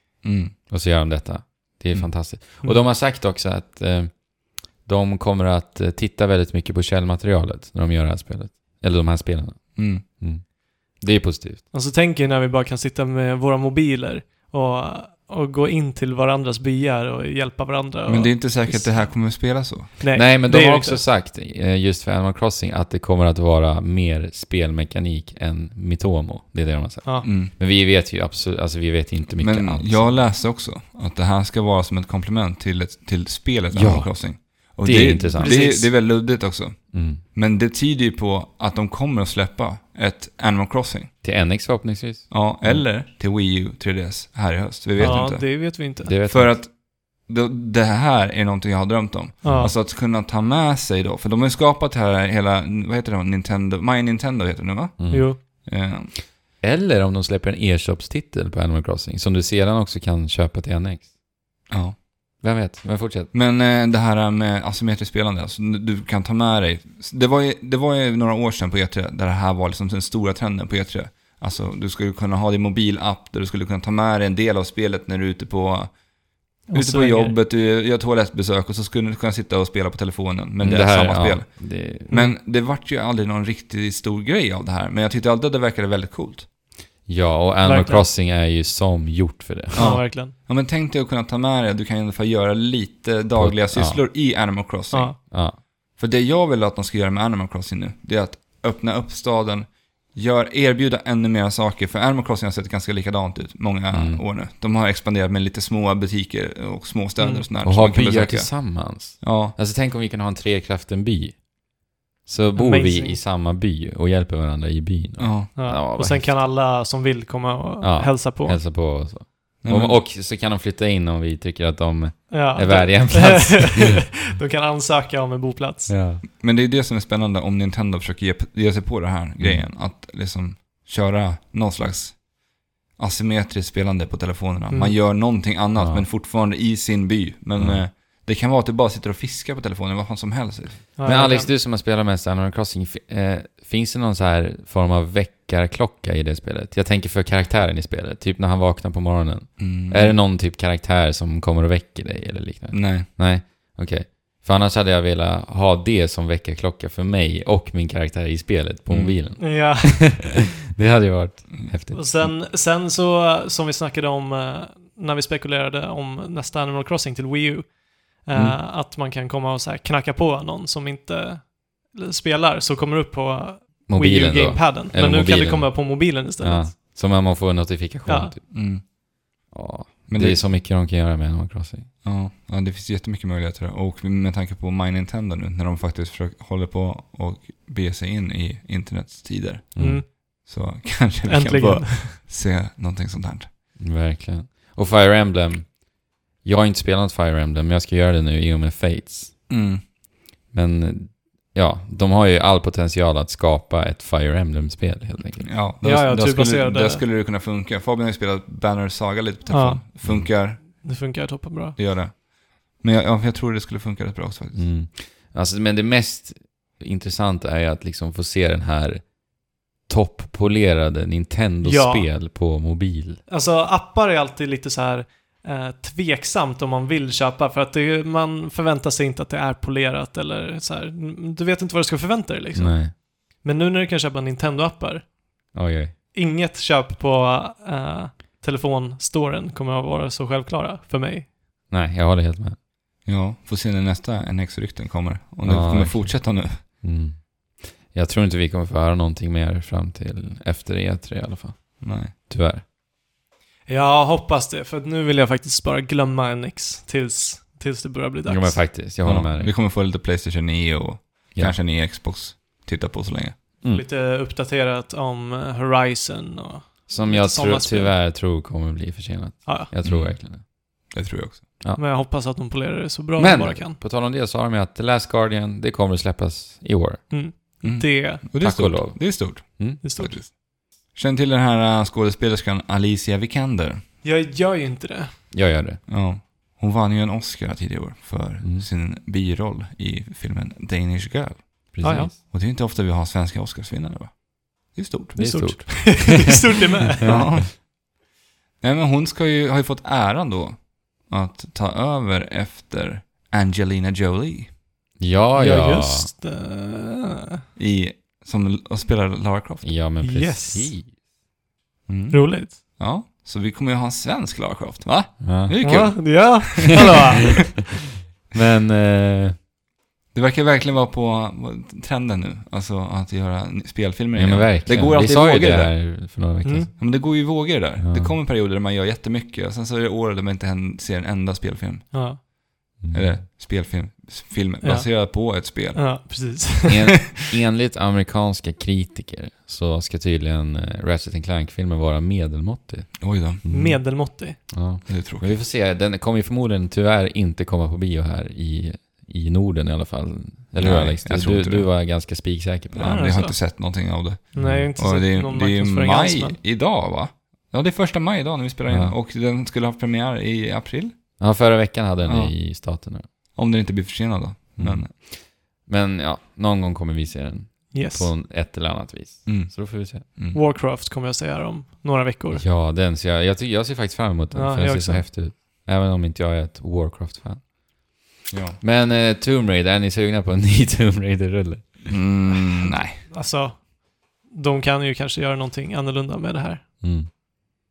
Mm. Och så gör de detta. Det är Mm. fantastiskt. Mm. Och de har sagt också att eh, de kommer att eh, titta väldigt mycket på källmaterialet när de gör det här spelet. Eller de här spelen. Mm. Mm. Det är positivt. Och så tänker jag när vi bara kan sitta med våra mobiler och, och gå in till varandras byar och hjälpa varandra. men och, det är inte säkert att det här kommer att spela så. nej, Nej, men det de är har det också inte. sagt, eh, just för Animal Crossing, att det kommer att vara mer spelmekanik än Mitomo. Det är det de har sagt. Ja. Mm. Men vi vet ju absolut, alltså vi vet inte mycket Men alls. jag läste också att det här ska vara som ett komplement till, ett, till spelet Ja. Animal Crossing. Och Det är intressant. Det, Precis. det är väldigt luddigt också. Mm. Men det tyder ju på att de kommer att släppa ett Animal Crossing. Till NX förhoppningsvis. Ja, eller till Wii U 3DS här i höst. Vi vet Mm. ja, inte. det vet vi inte. Det vet För jag. att det, det här är någonting jag har drömt om. ja. Alltså att kunna ta med sig då, för de har ju skapat det här hela, vad heter det, Nintendo, My Nintendo heter det nu va? Mm. Jo. Eh, Eller om de släpper en e-shopstitel på Animal Crossing som du sedan också kan köpa till NX. ja. Vem vet? Men fortsätt. Men eh, det här med asymmetriskt spelande, alltså du- du kan ta med dig. Det var, ju, det var ju några år sedan på E3, där det här var liksom den stora trenden på E3. Alltså du skulle kunna ha din mobilapp där du skulle kunna ta med dig en del av spelet när du är ute på, Och ute på svänger. jobbet, du gör toalettbesök och så skulle du kunna sitta och spela på telefonen. Men Mm, det, är samma ja, spel. Det, Men det vart ju aldrig någon riktigt stor grej av det här. Men jag tyckte alltid att det verkade väldigt coolt. ja, och Animal Verkligen. Crossing är ju som gjort för det. Ja, Ja. verkligen. Ja men tänk dig att kunna ta med dig, du kan i alla fall göra lite dagliga ja. sysslor i Animal Crossing. Ja. Ja, För det jag vill att de ska göra med Animal Crossing nu, det är att öppna upp staden, gör, erbjuda ännu mer saker. För Animal Crossing har sett ganska likadant ut många Mm. år nu. De har expanderat med lite små butiker och små städer Mm. och sånt där. och som ha man kan byar besöka. tillsammans. Ja, Alltså tänk om vi kan ha en Trekraften-by. Så bor vi Amazing. i samma by och hjälper varandra i byn. Och ja. Ja. Ja, och sen kan alla som vill komma och Ja. hälsa på. Hälsa på och så. Nej, men- och, och så kan de flytta in om vi tycker att de Ja, är värdiga en plats. de kan ansöka om en boplats. ja. Men det är det som är spännande om Nintendo försöker ge, ge sig på den Mm. här grejen. Att liksom köra någon slags asymmetriskt spelande på telefonerna. Mm. Man gör någonting annat Ja. men fortfarande i sin by. Men Mm. eh, det kan vara att du bara sitter och fiskar på telefonen, vad fan som helst. Ja, Men Alex, verkligen. du som har spelat mest Animal Crossing, fi- eh, finns det någon så här form av väckarklocka i det spelet? Jag tänker för karaktären i spelet, typ när han vaknar på morgonen. Mm. Är det någon typ karaktär som kommer och väcker dig eller liknande? Nej. Nej, okej. För annars hade jag velat ha det som väckarklocka för mig och min karaktär i spelet på Mm. mobilen. Ja, Det hade ju varit häftigt. Och sen, sen så, som vi snackade om eh, när vi spekulerade om nästa Animal Crossing till Wii U, eh, Mm. att man kan komma och så här knacka på någon som inte spelar, så kommer det upp på Mobilen Wii då. U-gamepaden. Men Eller nu kan det mobilen. komma på mobilen istället. Ja, som om man får en notifikation. Ja. Typ. Mm. Ja, Men det, det- är så mycket de kan göra med Animal Crossing. Ja, ja, det finns jättemycket möjligheter. där. Och med tanke på My Nintendo nu, när de faktiskt försöker, håller på och bege sig in i internets tider, Mm. Mm. så kanske vi kan Äntligen. få se någonting sånt här. Mm. Verkligen. Och Fire Emblem. Jag har inte spelat Fire Emblem, men jag ska göra det nu i och med Fates. Mm. Men ja, de har ju all potential att skapa ett Fire Emblem-spel helt enkelt. Ja, Ja, typ ja, skulle, turbaserade. där skulle det kunna funka. Fabian har ju spelat Banner Saga lite på telefon. Funkar, Det funkar toppen bra. det gör det. Men jag, ja, jag tror det skulle funka rätt bra också faktiskt. Mm. Alltså, men det mest intressanta är ju att liksom få se den här toppolerade Nintendo-spel på mobil. Alltså appar är alltid lite så här eh, tveksamt om man vill köpa för att det, man förväntar sig inte att det är polerat eller så här. Du vet inte vad du ska förvänta dig liksom. Nej. Men nu när du kan köpa Nintendo-appar, Oj, oj. inget köp på eh, telefonstoren kommer att vara så självklara för mig. Nej, jag håller helt med. Ja, får se när nästa NX-rykten kommer. Och det Ja, kommer verkligen. fortsätta nu. Mm. Jag tror inte vi kommer få höra någonting mer fram till efter E3 i alla fall. Nej. Tyvärr. Jag hoppas det, för att nu vill jag faktiskt bara glömma NX tills, tills det börjar bli Ja, men dags. faktiskt, jag håller Ja, med dig. Vi kommer få lite Playstation 9 och Ja. kanske en ny Xbox. Titta på så länge. Mm. Lite uppdaterat om eh, Horizon och... Som jag sådana tror, spel. tyvärr tror kommer bli försenat. Ja, ja. Jag tror Mm. verkligen det. Det tror jag också. Men jag hoppas att de polerar det så bra de Men, bara kan. på tal om det så har de ju att The Last Guardian, det kommer släppas i år. Mm. Mm. Det och det är tack och stort. lov. Det är stort. är stort. Faktiskt. Känn till den här äh, skådespelerskan Alicia Vikander. Jag gör ju inte det. Jag gör det. Ja. Hon vann ju en Oscar tidigare i år för Mm. sin biroll i filmen Danish Girl. Precis. Ja, ja. Och det är inte ofta vi har svenska Oscarsvinnare va? Det är stort. Det är stort. det är stort det med. Ja. Nej men hon ska ju, har ju fått äran då att ta över efter Angelina Jolie Ja, ja. Ja, just det. i, som och spelar Lara Croft. Ja, men Yes. precis. Mm. Roligt. Ja, så vi kommer ju ha en svensk Lara Croft va? Ja. Det är ju kul. Ja, ja. Hallå. Men, eh, Det verkar verkligen vara på på trenden nu, alltså att göra spelfilmer ja, igen. men verkligen. Det går Vi alltid i sa ju vågor det där. här för några veckor Mm. sedan. Ja, men det går ju i vågor där. Ja. Det kommer perioder där man gör jättemycket och sen så är det år där man inte hän- ser en enda spelfilm. Ja, Mm. Eller spelfilm, film Ja. baserad på ett spel. ja, precis. En, enligt amerikanska kritiker så ska tydligen eh, Ratchet Clank-filmen vara medelmåttig. Oj då, Mm. Medelmåttig. Ja. det är Men tråkigt. vi får se, den kommer ju förmodligen tyvärr inte komma på bio här i, i Norden i alla fall. Eller hur Nej, Alex? jag Du, tror du, inte det. du var ganska spiksäker på det. Ja, är vi så. har inte sett någonting av det. Nej, jag har inte Mm. Och det, sett är- någon det är ju marknadsföring alls. maj Men... idag va? Ja, det är första maj idag när vi spelar in. Ja. Och den skulle ha premiär i april. Ja, förra veckan hade den Ja. i staten. Mm. Om den inte blir försenad då. Men, Men ja, någon gång kommer vi se den Yes. på en- ett eller annat vis. mm, Så då får vi se. mm. Warcraft kommer jag säga om några veckor. Ja, den ser jag, jag, tycker, jag ser faktiskt fram emot den Ja, för den jag ser också. så häftig ut. Även om inte jag är ett Warcraft-fan. Ja. Men eh, Tomb Raider, är ni sugna på en ny Tomb Raider-rulle? Mm, nej. Alltså, de kan ju kanske göra någonting annorlunda med det här. Mm.